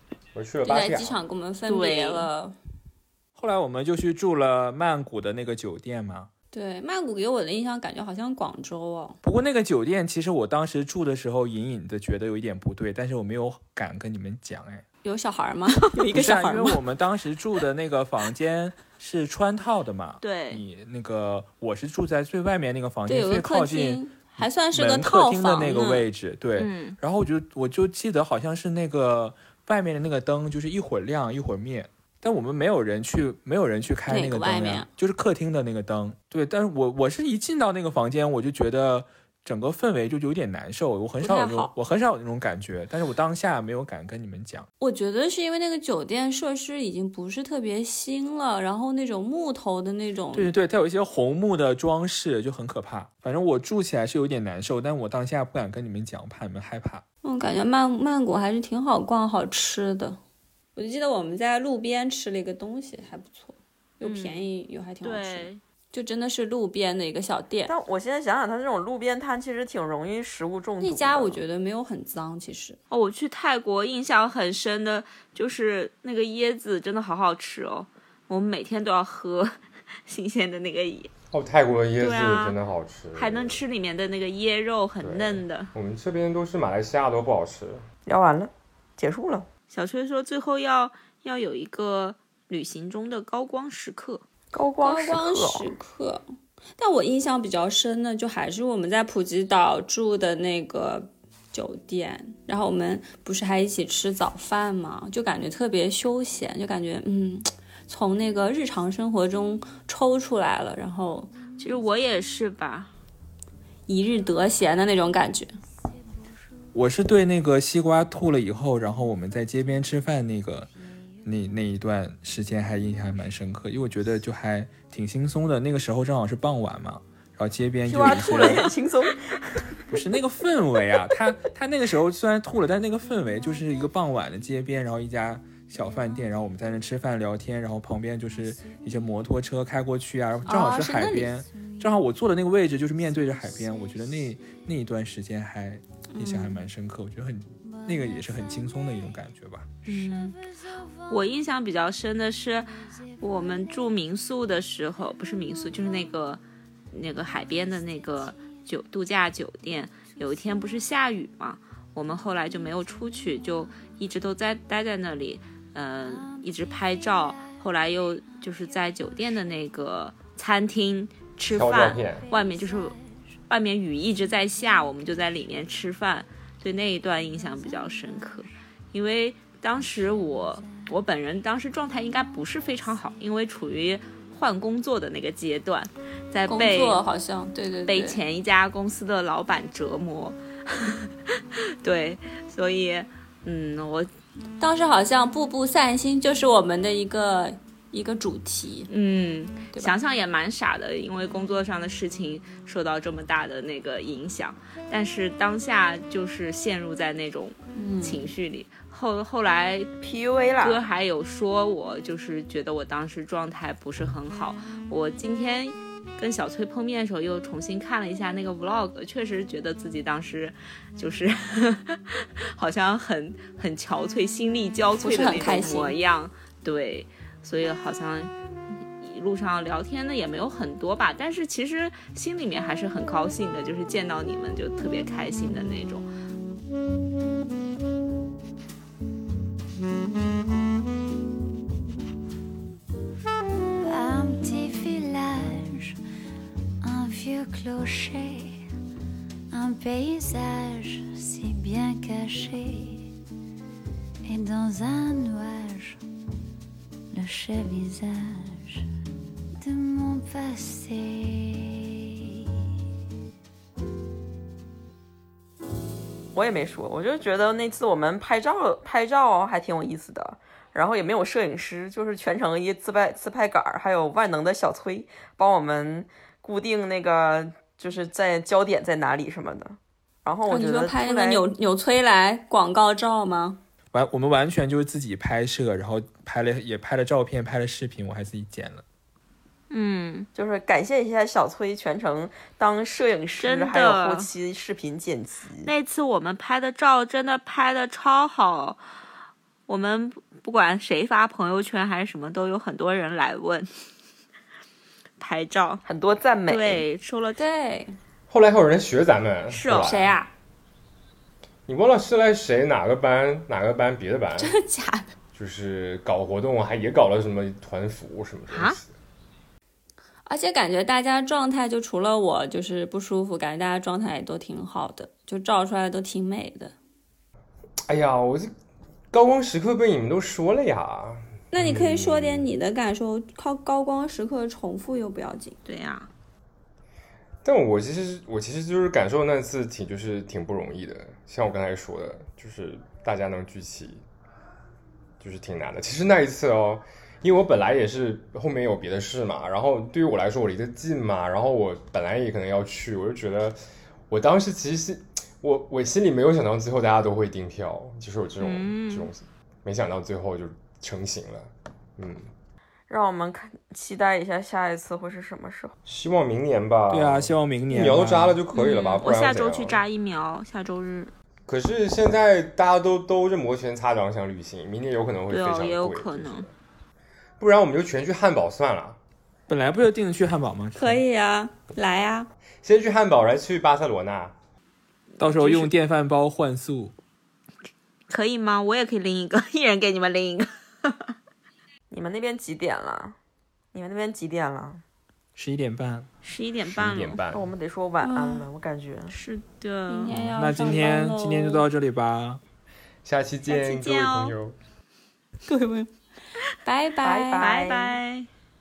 我去了就芭在提雅机，场跟我们分别了。后来我们就去住了曼谷的那个酒店嘛。对，曼谷给我的印象感觉好像广州哦。不过那个酒店其实我当时住的时候，隐隐的觉得有一点不对，但是我没有敢跟你们讲哎。有小孩儿吗？ 有一不个是小啊孩儿因吗为？我们当时住的那个房间是穿套的嘛。对，你那个我是住在最外面那个房对，间，有最个客靠近厅，还算是个门客套厅的房那个呢位置，对。嗯，然后我就我就记得好像是那个外面的那个灯，就是一会儿亮一会儿灭，但我们没有人去没有人去开哪那个灯外呀面啊就是客厅的那个灯。对，但是我我是一进到那个房间，我就觉得整个氛围就有点难受，我很不少有太那种好我很少有那种感觉，但是我当下没有敢跟你们讲。我觉得是因为那个酒店设施已经不是特别新了，然后那种木头的那种，对对对，它有一些红木的装饰，就很可怕。反正我住起来是有点难受，但我当下不敢跟你们讲，怕你们害怕。嗯，感觉曼曼谷还是挺好逛、好吃的。我就记得我们在路边吃了一个东西，还不错，又嗯便宜、又还挺好吃的，对，就真的是路边的一个小店。但我现在想想，它这种路边摊其实挺容易食物中毒的。那家我觉得没有很脏，其实哦，我去泰国印象很深的就是那个椰子真的好好吃哦，我们每天都要喝 新鲜的那个椰，哦，泰国的椰对啊子真的好吃，还能。吃里面的那个椰肉，很对嫩的。我们这边都是马来西亚都不好吃，聊完了，结束了。小崔说最后要要有一个旅行中的高光时刻，高高光时刻光哦，时刻。但我印象比较深的，就还是我们在普吉岛住的那个酒店，然后我们不是还一起吃早饭嘛，就感觉特别休闲，就感觉嗯，从那个日常生活中抽出来了，然后其实我也是吧，一日得闲的那种感觉。我是对那个西瓜吐了以后，然后我们在街边吃饭那个那那一段时间还印象还蛮深刻，因为我觉得就还挺轻松的。那个时候正好是傍晚嘛，然后街边西 就瓜有一吐了些也轻松。不是那个氛围啊，他他那个时候虽然吐了，但那个氛围就是一个傍晚的街边，然后一家小饭店，然后我们在那吃饭聊天，然后旁边就是一些摩托车开过去啊，然后正好哦是是海那里边，正好我坐的那个位置就是面对着海边，我觉得那那一段时间还印象嗯还蛮深刻，我觉得很那个也是很轻松的一种感觉吧。我印象比较深的是我们住民宿的时候，不是民宿，就是那个那个海边的那个酒度假酒店。有一天不是下雨嘛，我们后来就没有出去，就一直都在待在那里，嗯、一直拍照。后来又就是在酒店的那个餐厅吃挑照饭，片。外面就是外面雨一直在下，我们就在里面吃饭，对那一段印象比较深刻，因为当时我我本人当时状态应该不是非常好，因为处于换工作的那个阶段，在工被作好像对对被对，前一家公司的老板折磨， 对，所以嗯，我当时好像步步散心就是我们的一个一个主题，嗯，对吧想想也蛮傻的，因为工作上的事情受到这么大的那个影响，但是当下就是陷入在那种嗯情绪里。后后来 PUA 哥啦，还有说我就是觉得我当时状态不是很好，我今天。跟小崔碰面的时候，又重新看了一下那个 vlog，确实觉得自己当时就是 好像很很憔悴、心力交瘁的不是很那开种心模样。对，所以好像一路上聊天的也没有很多吧，但是其实心里面还是很高兴的，就是见到你们就特别开心的那种。 Un petit village, un vieux clocher, un paysage si bien caché. Et dans un nuage, le chef visage de mon passé. 我也没说，我就觉得那次我们拍照拍照还挺有意思的，然后也没有摄影师，就是全程一自拍自拍杆儿，还有万能的小崔帮我们固定那个就是在焦点在哪里什么的。然后我哦觉你得说出拍那个来纽纽崔莱广告照吗？完，我们完全就是自己拍摄，然后拍了也拍了照片，拍了视频，我还自己剪了。嗯，就是感谢一下小崔全程当摄影师，真的还有后期视频剪辑。那次我们拍的照真的拍的超好，我们不管谁发朋友圈还是什么，都有很多人来问拍照。很多赞美。，对，收了对，后来还有人学咱们，是对哦吧谁？啊？你忘了是来谁哪个班哪个班别的班， 真的假的？就是搞活动还也搞了什么团服什么东西。而且感觉大家状态就除了我就是不舒服，感觉大家状态也都挺好的，就照出来都挺美的。哎呀，我这高光时刻被你们都说了呀。那你可以说点你的感受，靠高光时刻重复又不要紧。嗯对呀、但我其实我其实就是感受那次挺就是挺不容易的，像我刚才说的，就是大家能聚齐，就是挺难的。其实那一次哦，因为我本来也是后面有别的事嘛，然后对于我来说我离得近嘛，然后我本来也可能要去，我就觉得我当时其实心我我心里没有想到最后大家都会订票，就是有这种、嗯这种，没想到最后就成型了，嗯，让我们看期待一下下一次会是什么时候。希望明年吧。对啊，希望明年疫苗都吧扎了就可以了吧？嗯不我然下怎周样去扎疫苗，下周日。可是现在大家都都是摩拳擦掌想旅行，明年有可能会非对哦常贵，也有可就是能。不然我们就全去汉堡算了，本来不就定去汉堡吗？可，以啊，来啊，先去汉堡，然后去巴塞罗那。到时候用电饭煲换宿。可以吗？我也可以拎一个， 一人给你们拎一个。你们那边几点了？你们那边几点了？哦十一点半，十一点十半一点了，哦半那、，我们得说嗯晚安了，我感觉。是的，明天嗯要那今天今天就到这里吧，下期下见，各期位见哦朋友，各位朋友，拜拜拜拜。